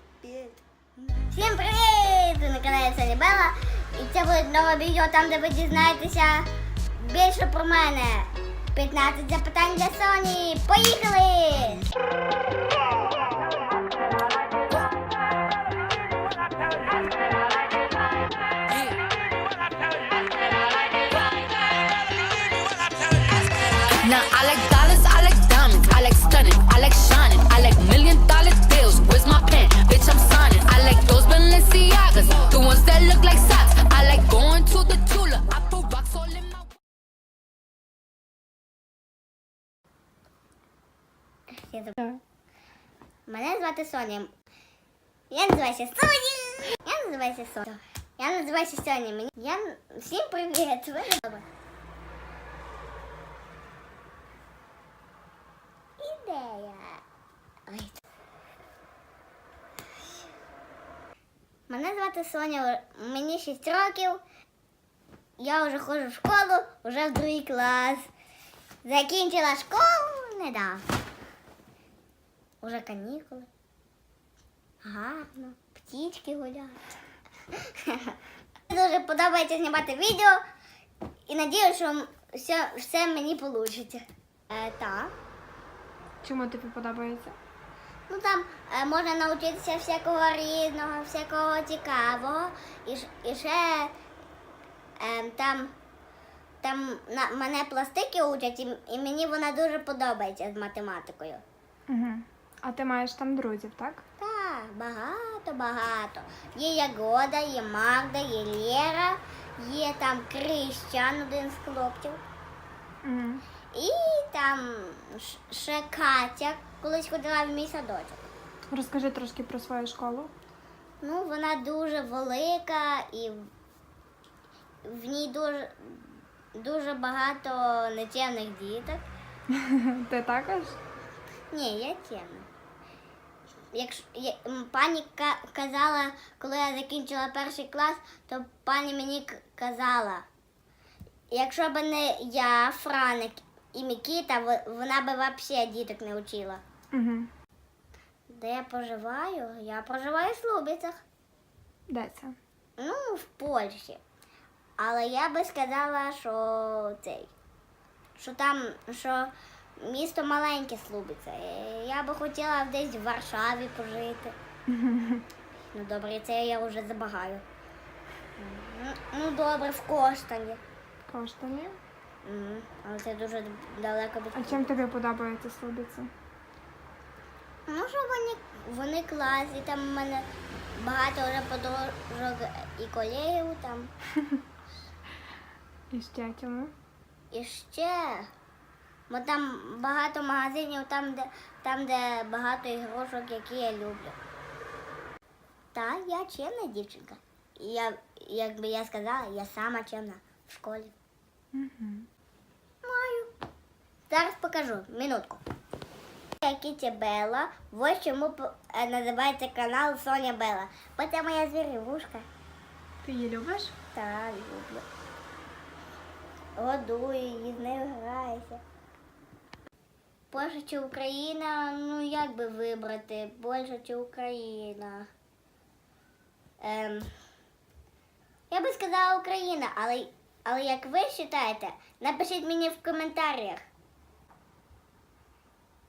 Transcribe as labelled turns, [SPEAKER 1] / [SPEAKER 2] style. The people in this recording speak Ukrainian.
[SPEAKER 1] Всім привіт! Ви на каналі Соня Белла. І це буде нове відео там, де ви дізнаєтеся більше про мене. 15 запитань для Соні. Поїхали!
[SPEAKER 2] Now I like dollars, I Like I like shining, I like million dollar deals. Where's my pen? Bitch, I'm signing. I like those Balenciagas, the ones that look like socks. I like going to the Tula. I put rocks all in my.
[SPEAKER 1] Я забула. Мене звати Соня. Я називаюся Соня. Я називаюся Соня. Я називаюся Соня. Мені... Я... Всім привіт! Ви. Мене звати Соня, мені 6 років. Я вже ходжу в школу, вже в другий клас. Закінчила школу недавно. Уже канікули. Гарно, птічки гуляють. Дуже подобається знімати відео і надію, що все, все мені вийде. Е, так.
[SPEAKER 3] Чому тобі подобається?
[SPEAKER 1] Ну там е, можна навчитися всякого різного, всякого цікавого. І, і ще е, там, там на, мене пластики учать, і, і мені вона дуже подобається з математикою.
[SPEAKER 3] Угу. А ти маєш там друзів, так?
[SPEAKER 1] Так, багато, багато. Є Ягода, є Магда, є Лєра, є там Крищан, один з хлопців.
[SPEAKER 3] Угу.
[SPEAKER 1] І там ще Катя колись ходила в мій садочок.
[SPEAKER 3] Розкажи трошки про свою школу.
[SPEAKER 1] Ну, вона дуже велика і в- ній дуже, дуже багато нечемних діток.
[SPEAKER 3] Ти також?
[SPEAKER 1] Ні, я чемна. Якщо я- пані ка- казала, коли я закінчила перший клас, то пані мені казала, якщо б не я, Франик і Микіта, в- вона би взагалі діток не вчила.
[SPEAKER 3] Угу.
[SPEAKER 1] Де я проживаю? Я проживаю в Слубіцях.
[SPEAKER 3] Де це?
[SPEAKER 1] Ну, в Польщі. Але я би сказала, що цей, що там, що місто маленьке Слубиться. Е, Я би хотіла десь в Варшаві пожити. Ну добре, це я вже забагаю. Ну, добре, в Коштані.
[SPEAKER 3] Коштані.
[SPEAKER 1] Мгм. Але це дуже далеко від
[SPEAKER 3] А чим тобі подобається Слобідці?
[SPEAKER 1] Ну, що вони, вони класні, там в мене багато вже подружок і колегів там.
[SPEAKER 3] І ще чому?
[SPEAKER 1] І ще, бо там багато магазинів, там, де, там, де багато ігрушок, які я люблю. Та я чемна дівчинка. Я, як би я сказала, я сама чемна в школі.
[SPEAKER 3] Угу.
[SPEAKER 1] Маю. Зараз покажу, минутку. Я Кіті Белла, ось чому е, називається канал Соня Белла. Бо це моя звірюшка.
[SPEAKER 3] Ти її любиш?
[SPEAKER 1] Та люблю. Годую її, з нею граюся. Польща чи Україна, ну як би вибрати? Польща чи Україна? Ем, я би сказала Україна, але, але як ви вважаєте, напишіть мені в коментарях.